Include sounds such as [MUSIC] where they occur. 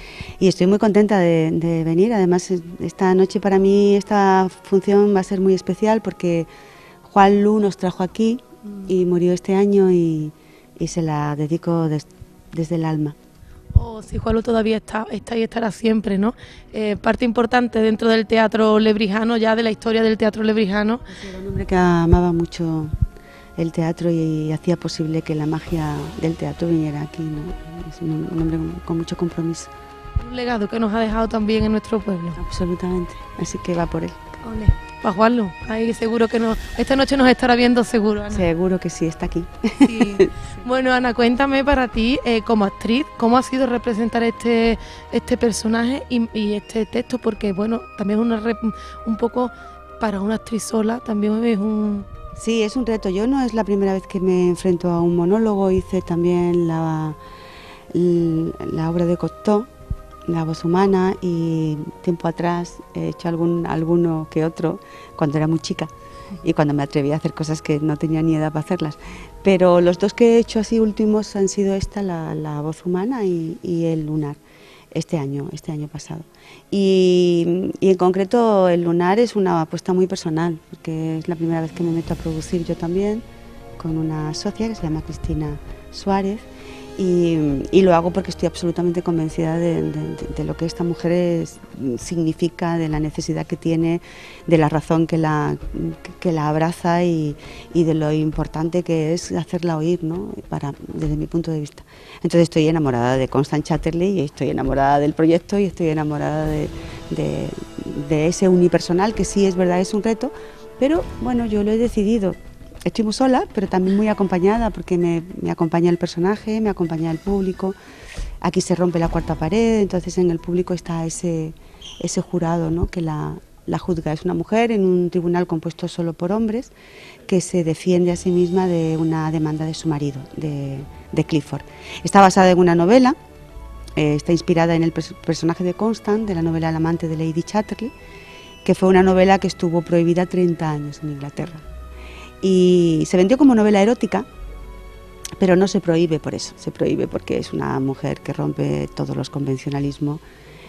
y, estoy muy contenta de, venir. Además, esta noche para mí esta función va a ser muy especial porque Juan Lu nos trajo aquí y murió este año y, se la dedico desde el alma. Oh, sí, Juan Lu todavía está, está y estará siempre, ¿no? Eh, parte importante dentro del teatro lebrijano, ya de la historia del teatro lebrijano. era un hombre que amaba mucho el teatro y, hacía posible que la magia del teatro viniera aquí. Es un, hombre con, mucho compromiso. Un legado que nos ha dejado también en nuestro pueblo. Absolutamente, así que va por él. Para Juanlo, ahí seguro que no, esta noche nos estará viendo seguro. Seguro que sí, está aquí. [LAUGHS] Bueno, Ana, cuéntame para ti, eh, como actriz, cómo ha sido representar este, este personaje y, este texto, porque bueno, también una un poco para una actriz sola, también es un, Sí, es un reto. Yo no es la primera vez que me enfrento a un monólogo. Hice también la, la obra de Costó, La voz humana, y tiempo atrás he hecho algún, alguno que otro cuando era muy chica y cuando me atreví a hacer cosas que no tenía ni edad para hacerlas. Pero los dos que he hecho así últimos han sido esta, la, la voz humana y, y el lunar este año, este año pasado. Y, en concreto el lunar es una apuesta muy personal, porque es la primera vez que me meto a producir yo también, con una socia que se llama Cristina Suárez, y, lo hago porque estoy absolutamente convencida de, lo que esta mujer significa, de la necesidad que tiene, de la razón que la, que, la abraza y, de lo importante que es hacerla oír, ¿no? Desde mi punto de vista. Entonces estoy enamorada de Constant Chatterley y estoy enamorada del proyecto y estoy enamorada de, de ese unipersonal que sí es verdad, es un reto, pero bueno, yo lo he decidido estoy muy sola, pero también muy acompañada porque me, acompaña el personaje, me acompaña el público. Aquí se rompe la cuarta pared, entonces en el público está ese, ese jurado ¿no? que la, juzga. Es una mujer en un tribunal compuesto solo por hombres que se defiende a sí misma de una demanda de su marido, de, Clifford. Está basada en una novela, eh, está inspirada en el personaje de Constant, de la novela El amante de Lady Chatterley, que fue una novela que estuvo prohibida 30 años en Inglaterra y se vendió como novela erótica, pero no se prohíbe por eso, se prohíbe porque es una mujer que rompe todos los convencionalismos